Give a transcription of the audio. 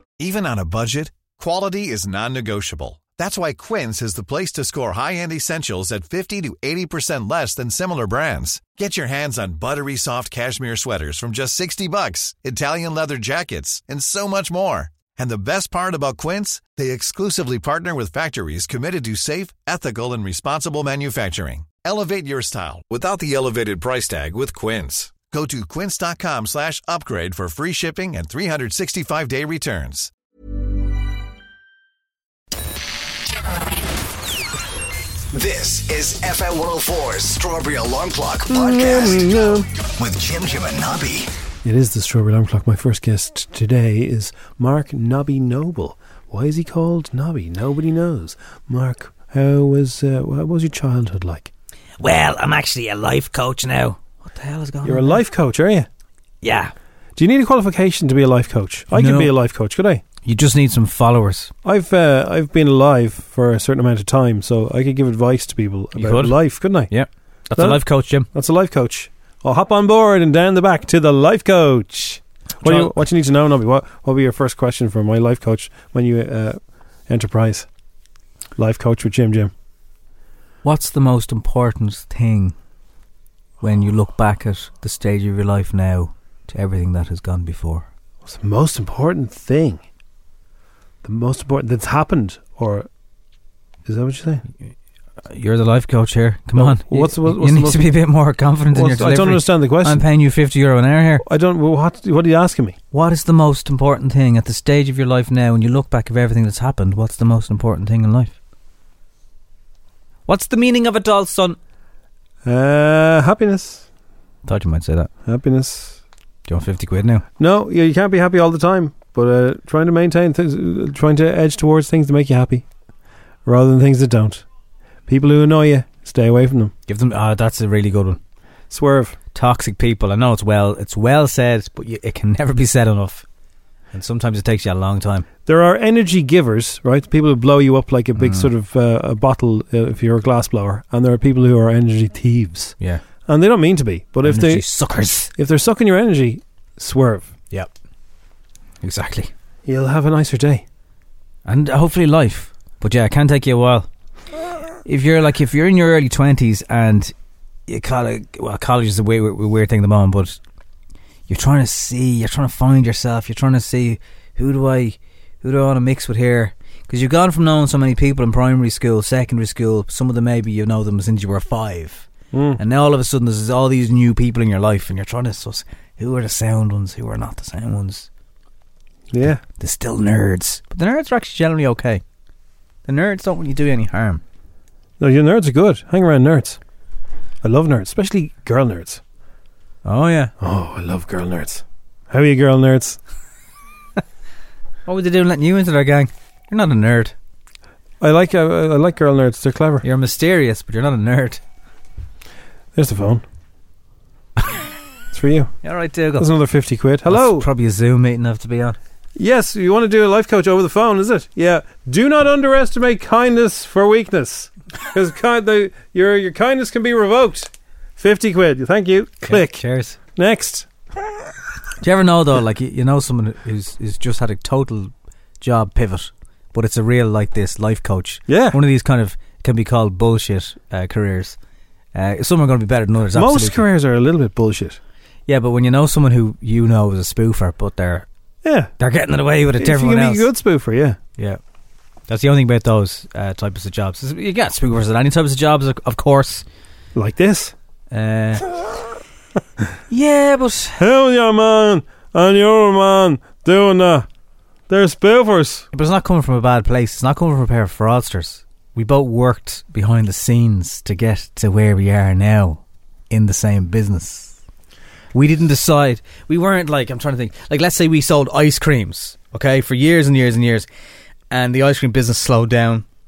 Even on a budget, quality is non-negotiable. That's why Quince is the place to score high-end essentials at 50 to 80% less than similar brands. Get your hands on buttery soft cashmere sweaters from just 60 bucks, Italian leather jackets, and so much more. And the best part about Quince, they exclusively partner with factories committed to safe, ethical, and responsible manufacturing. Elevate your style without the elevated price tag with Quince. Go to quince.com slash upgrade for free shipping and 365-day returns. This is FM 104's Strawberry Alarm Clock Mm. Podcast with Jim Jim and Nobby. It is the Strawberry Alarm Clock. My first guest today is Mark Nobby Noble. Why is he called Nobby? Nobody knows. Mark, how was uh, what was your childhood like? Well, I'm actually a life coach now. What the hell is going You're a on? life coach, are you? yeah. Do you need a qualification to be a life coach? I could No. be a life coach, could I? You just need some followers. I've uh, I've been alive for a certain amount of time, so I could give advice to people You about could. life, couldn't I? Yeah. That's Huh? a life coach, Jim. That's a life coach. I'll hop on board and down the back to the life coach. What do you, John- what you need to know, Nobby? What what will be your first question for my life coach when you uh, enterprise life coach with Jim Jim? What's the most important thing when you look back at the stage of your life now to everything that has gone before? What's the most important thing? The most important that's happened, or is that what you say? Uh, You're the life coach here. Come No, on. what's- You- what's- you what's the need most- to be a bit more confident in your What's- I delivery. don't understand the question. I'm paying you 50 euro an hour here. I don't. well, What what are you asking me? What is the most important thing at the stage of your life now when you look back of everything that's happened? What's the most important thing in life? What's the meaning of it all, son? Uh, happiness, Thought you might say that. happiness. Do you want 50 quid now? No, you, you can't be happy all the time, but uh, trying to maintain things, uh, trying to edge towards things that make you happy rather than things that don't. People who annoy you, stay away from them. Give them. Ah, that's a really good one. Swerve. Toxic people. I know it's well. It's well said, but you, it can never be said enough. And sometimes it takes you a long time. There are energy givers, right? People who blow you up like a big sort of uh, a bottle uh, if you're a glass blower, and there are people who are energy thieves, Yeah. and they don't mean to be, but But if they suckers. if they're sucking your energy, swerve. Yep. Exactly. You'll have a nicer day. and hopefully life. But yeah, it can take you a while. If you're like, if you're in your early twenties and you college, well, college is a weird, weird, weird thing at the moment, but you're trying to see, you're trying to find yourself, you're trying to see who do I, who do I want to mix with here? Because you've gone from knowing so many people in primary school, secondary school, some of them maybe you know them since you were five, and now all of a sudden there's all these new people in your life, and you're trying to suss who are the sound ones, who are not the sound ones Yeah. they're still nerds. But the nerds are actually generally okay. The nerds don't really do any harm. No, your nerds are good. Hang around nerds. I love nerds, especially girl nerds. Oh yeah. Oh, I love girl nerds. How are you, girl nerds? What were they doing letting you into their gang? You're not a nerd. I like uh, I like girl nerds. They're clever. You're mysterious, but you're not a nerd. There's the phone. it's for you. All right, Dougal. That's another fifty quid. Hello. That's probably a Zoom meeting I have to be on. yes, you want to do a life coach over the phone, is it? Yeah. Do not underestimate kindness for weakness, because kind the, your your kindness can be revoked. Fifty quid. Thank you. Click. Cheers. Next. Do you ever know though, like you, you know someone who's who's just had a total job pivot, but it's a real like this life coach. Yeah. One of these kind of can be called bullshit uh, careers. Uh, some are going to be better than others. Most absolutely. careers are a little bit bullshit. Yeah, but when you know someone who you know is a spoofer, but they're Yeah. they're getting it away with it If to you can everyone else. be a good spoofer, yeah. Yeah, that's the only thing about those uh, types of jobs. is You get spookers at any types of jobs, of of course. Like this. Uh, yeah, but Hell yeah, man, and your man doing that. They're spoofers. but it's not coming from a bad place. It's not coming from a pair of fraudsters. We both worked behind the scenes to get to where we are now, in the same business. We didn't decide. We weren't like I'm trying to think. Like let's say we sold ice creams. okay, for years and years and years. And the ice cream business slowed down